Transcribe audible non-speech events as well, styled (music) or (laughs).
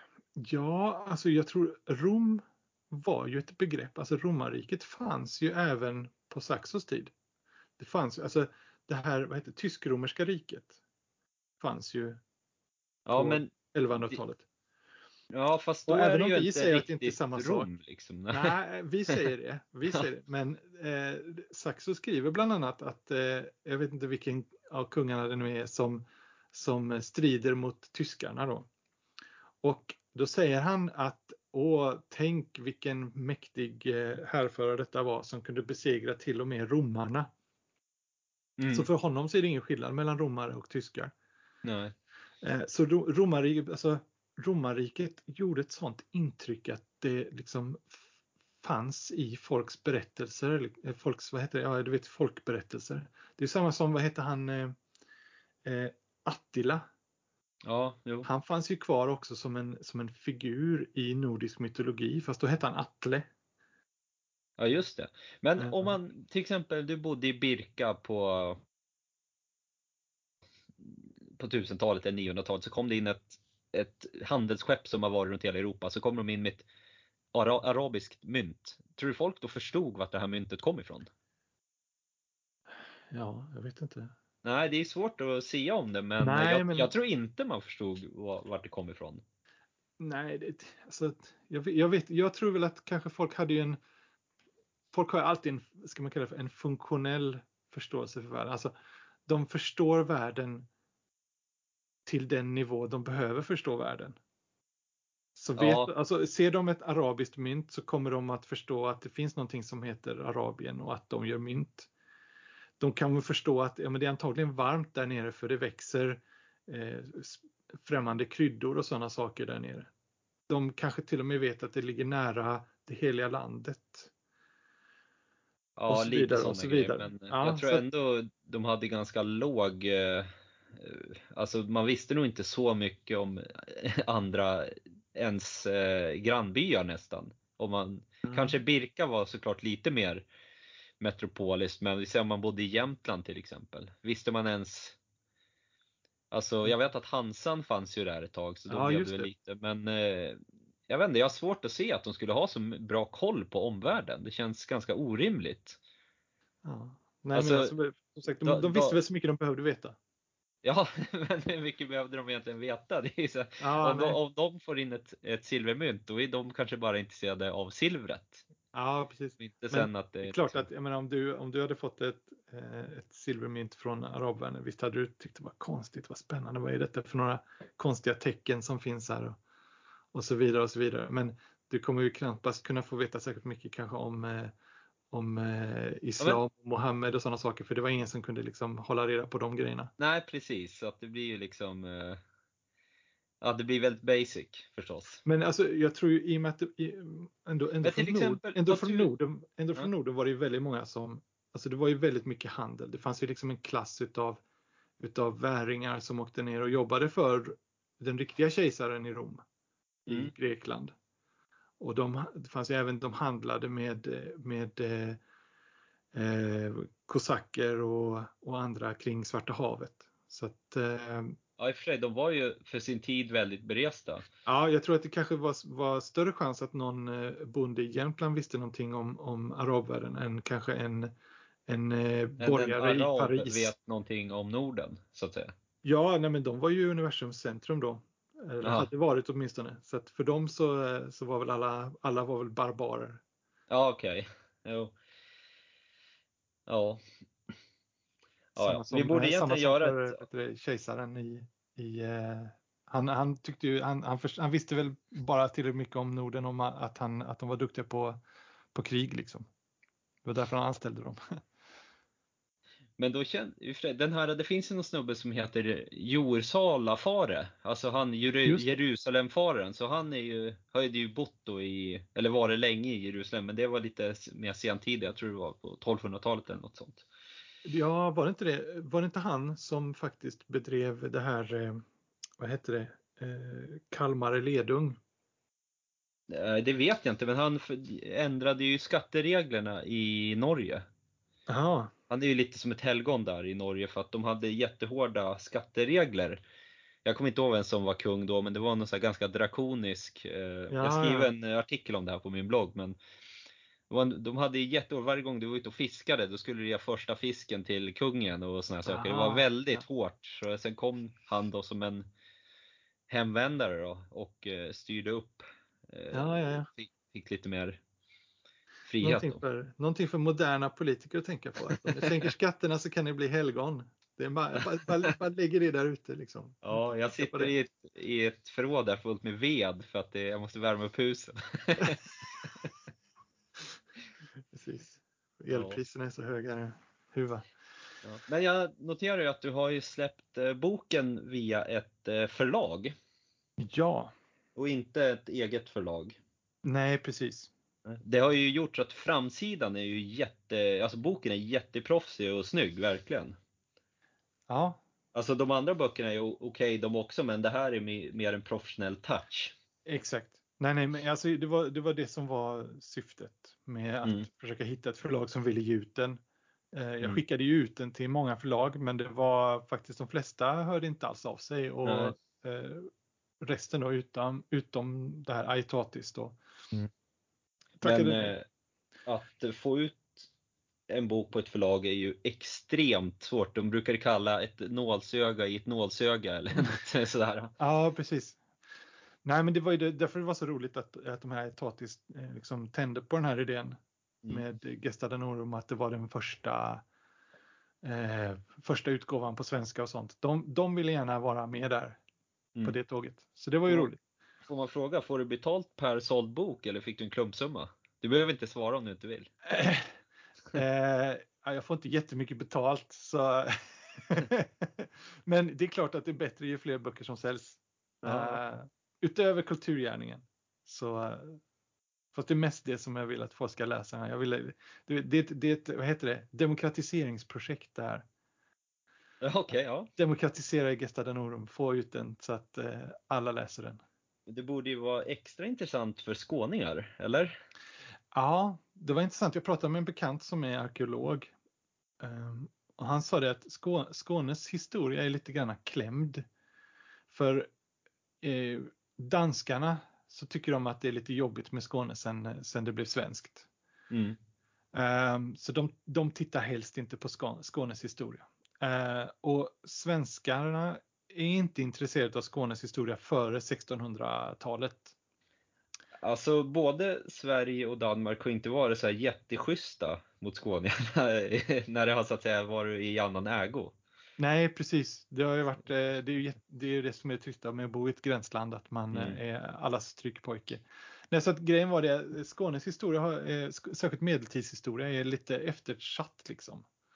Ja, alltså jag tror Rom var ju ett begrepp. Alltså romarriket fanns ju även på Saxos tid. Det fanns ju, alltså det här, vad heter tysk-romerska riket fanns ju ja, på 1100-talet. Ja, fast då och även om vi inte säger att det inte är samma Rom, sak. Liksom. (laughs) Nej, vi säger det. Vi säger det. Men eh, Saxo skriver bland annat att, eh, jag vet inte vilken av kungarna det nu är som, som strider mot tyskarna då. Och då säger han att Åh, tänk vilken mäktig eh, härförare detta var som kunde besegra till och med romarna. Mm. Så för honom så är det ingen skillnad mellan romare och tyskar. Nej. Eh, så romarriket, alltså, romarriket gjorde ett sånt intryck att det liksom fanns i folks berättelser, eh, folks, vad heter det, ja du vet folkberättelser. Det är samma som, vad heter han, Attila Ja, jo. Han fanns ju kvar också som en, som en figur i nordisk mytologi, fast då hette han Atle. Ja, just det. Men Mm. om man till exempel, du bodde i Birka på på 1000-talet eller 900-talet så kom det in ett, ett handelsskepp som har varit runt hela Europa. Så kommer de in med ett ara, arabiskt mynt. Tror du folk då förstod vart det här myntet kom ifrån? Ja, jag vet inte. Nej, det är svårt att säga om det, men, Nej, jag, men- jag tror inte man förstod var- vart det kom ifrån. Nej, det, alltså, jag, jag, vet, jag tror väl att kanske folk hade ju en... Folk har ju alltid en, ska man kalla för, en funktionell förståelse för världen. Alltså, de förstår världen till den nivå de behöver förstå världen. Så vet, Ja. alltså, ser de ett arabiskt mynt så kommer de att förstå att det finns någonting som heter Arabien och att de gör mynt. De kan förstå att ja, men det är antagligen varmt där nere för det växer eh, främmande kryddor och sådana saker där nere. De kanske till och med vet att det ligger nära det heliga landet. Ja, Och så lite sådana så grejer. Men Ja, jag tror så- ändå de hade ganska låg, eh, alltså man visste nog inte så mycket om andra, ens eh, grannbyar nästan. Om man, Mm. Kanske Birka var såklart lite mer metropoliskt, men om man bodde i Jämtland till exempel. Visste man ens Alltså jag vet att Hansan fanns ju där ett tag så då Ja, blev det det. lite men eh, jag vet inte, jag har svårt att se att de skulle ha så bra koll på omvärlden. Det känns ganska orimligt. Ja. Nej, Alltså, men alltså, som sagt, de, då- de visste då- väl så mycket de behövde veta. Ja, (laughs) men hur mycket behövde de egentligen veta? Det är så, Ja, om, de, om de får in ett, ett silvermynt, då är de kanske bara intresserade av silvret. Ja precis. Inte Men sen att det är klart liksom- att jag menar, om, du, om du hade fått ett, eh, ett silvermynt från arabvärlden, visst hade du tyckt det var konstigt, vad spännande, vad är detta för några konstiga tecken som finns här och, och så vidare och så vidare. Men du kommer ju knappast kunna få veta särskilt mycket kanske om, eh, om eh, islam, Mohammed och sådana saker, för det var ingen som kunde liksom hålla reda på de grejerna. Nej precis, så att det blir ju liksom eh, Ja det blir väldigt basic förstås. Men alltså, jag tror ju i och med att det, i, ändå, ändå, från, till nord, exempel, ändå, från, Norden, ändå från Ja. Norden var det ju väldigt många som, alltså det var ju väldigt mycket handel. Det fanns ju liksom en klass utav, utav väringar som åkte ner och jobbade för den riktiga kejsaren i Rom, i Mm. Grekland. Och de, det fanns ju även, de handlade med, med eh, eh, kosacker och, och andra kring Svarta havet. Så att, eh, Ja i och för sig, de var ju för sin tid väldigt beresta. Ja, jag tror att det kanske var, var större chans att någon eh, bonde i Jämtland visste någonting om, om arabvärlden än kanske en, en eh, Men en borgare i Paris. vet någonting om Norden så att säga. Ja, nej, men de var ju universums centrum då. Eller Aha. hade varit åtminstone. Så att för dem så, eh, så var väl alla, alla var väl barbarer. Ja okej. Jo. Ja. Ja, ja. Vi borde eh, egentligen göra ett, kejsaren i, i eh, han, han tyckte ju, han, han, först, han visste väl bara tillräckligt mycket om Norden om att, han, att de var duktiga på, på krig liksom. Det var därför han anställde dem. (laughs) men då sig, den här, det finns ju någon snubbe som heter Jorsalafare, alltså han Jeru. Jerusalemfaren, så han är ju, har ju bott då i, eller varit länge i Jerusalem, men det var lite mer sentida, jag tror det var på 1200-talet eller något sånt. Ja, var det inte det? Var det inte han som faktiskt bedrev det här, eh, vad hette det, eh, Kalmar Ledung? Det vet jag inte, men han ändrade ju skattereglerna i Norge. Jaha, Han är ju lite som ett helgon där i Norge för att de hade jättehårda skatteregler. Jag kommer inte ihåg vem som var kung då, men det var någon så ganska drakonisk. Eh, jag skriver ja. en artikel om det här på min blogg, men de hade jättehårda, varje gång du var ute och fiskade, då skulle du ge första fisken till kungen och här saker. Det var Aha, väldigt hårt. Så sen kom han då som en hemvändare då och eh, styrde upp. eh, Ja, ja, ja. Fick, fick lite mer frihet någonting för, någonting för moderna politiker att tänka på. Om ni sänker (laughs) skatterna så kan ni bli helgon. Det är bara, bara, bara, lägger (laughs) det där ute liksom. Ja, jag sitter i ett, i ett förråd där fullt med ved för att det, jag måste värma upp huset. (laughs) Precis. Elpriserna är så höga nu. Huva. Ja. Men jag noterar ju att du har ju släppt eh, boken via ett eh, förlag Ja, och inte ett eget förlag. nej precis. Det har ju gjort så att framsidan är ju jätte, alltså boken är jätteproffsig och snygg, verkligen. Ja, Alltså de andra böckerna är okej okay, de också, men det här är mer en professionell touch. Exakt. Nej, nej, men alltså det var det, var det som var syftet med att mm. försöka hitta ett förlag som ville ge ut den. Eh, jag mm. skickade ju ut den till många förlag, men det var faktiskt de flesta hörde inte alls av sig och eh, resten då utom, utom det här Aitatis då. Mm. Men eh, att få ut en bok på ett förlag är ju extremt svårt. De brukar kalla ett nålsöga i ett nålsöga eller (laughs) något sådär. Ja, precis. Nej, men det var ju därför det var så roligt att, att de här Tatis eh, liksom tände på den här idén mm. med Gesta Danorum, att det var den första eh, första utgåvan på svenska och sånt. De, de ville gärna vara med där mm. på det tåget. Så det var ju får, roligt. Får man fråga, får du betalt per såld bok eller fick du en klumpsumma? Du behöver inte svara om du inte vill. (laughs) Eh, jag får inte jättemycket betalt. Så (laughs) Men det är klart att det är bättre ju fler böcker som säljs. Uh, utöver kulturgärningen. Så, fast det är mest det som jag vill att folk ska läsa. Jag vill, det, det, det vad heter det, demokratiseringsprojekt det här. Okay, ja. Demokratisera Gesta Danorum, få ut den så att uh, alla läser den. Det borde ju vara extra intressant för skåningar, eller? Ja, det var intressant. Jag pratade med en bekant som är arkeolog. Ehm, och han sa det att Skånes historia är lite grann klämd. För eh, danskarna så tycker de att det är lite jobbigt med Skåne sen, sen det blev svenskt. Mm. Um, så de, de tittar helst inte på Skånes historia. Uh, och svenskarna är inte intresserade av Skånes historia före 1600-talet. Alltså både Sverige och Danmark har inte varit så här jätteschyssta mot skåningarna (laughs) när det har så att säga varit i annan ägo. Nej, precis. Det har ju varit, eh, det är ju det, är det som är tryggt med att bo i ett gränsland, att man mm. är allas tryggpojke. Nej, så att grejen var det, Skånes historia, eh, särskilt medeltidshistoria, är lite eftersatt liksom.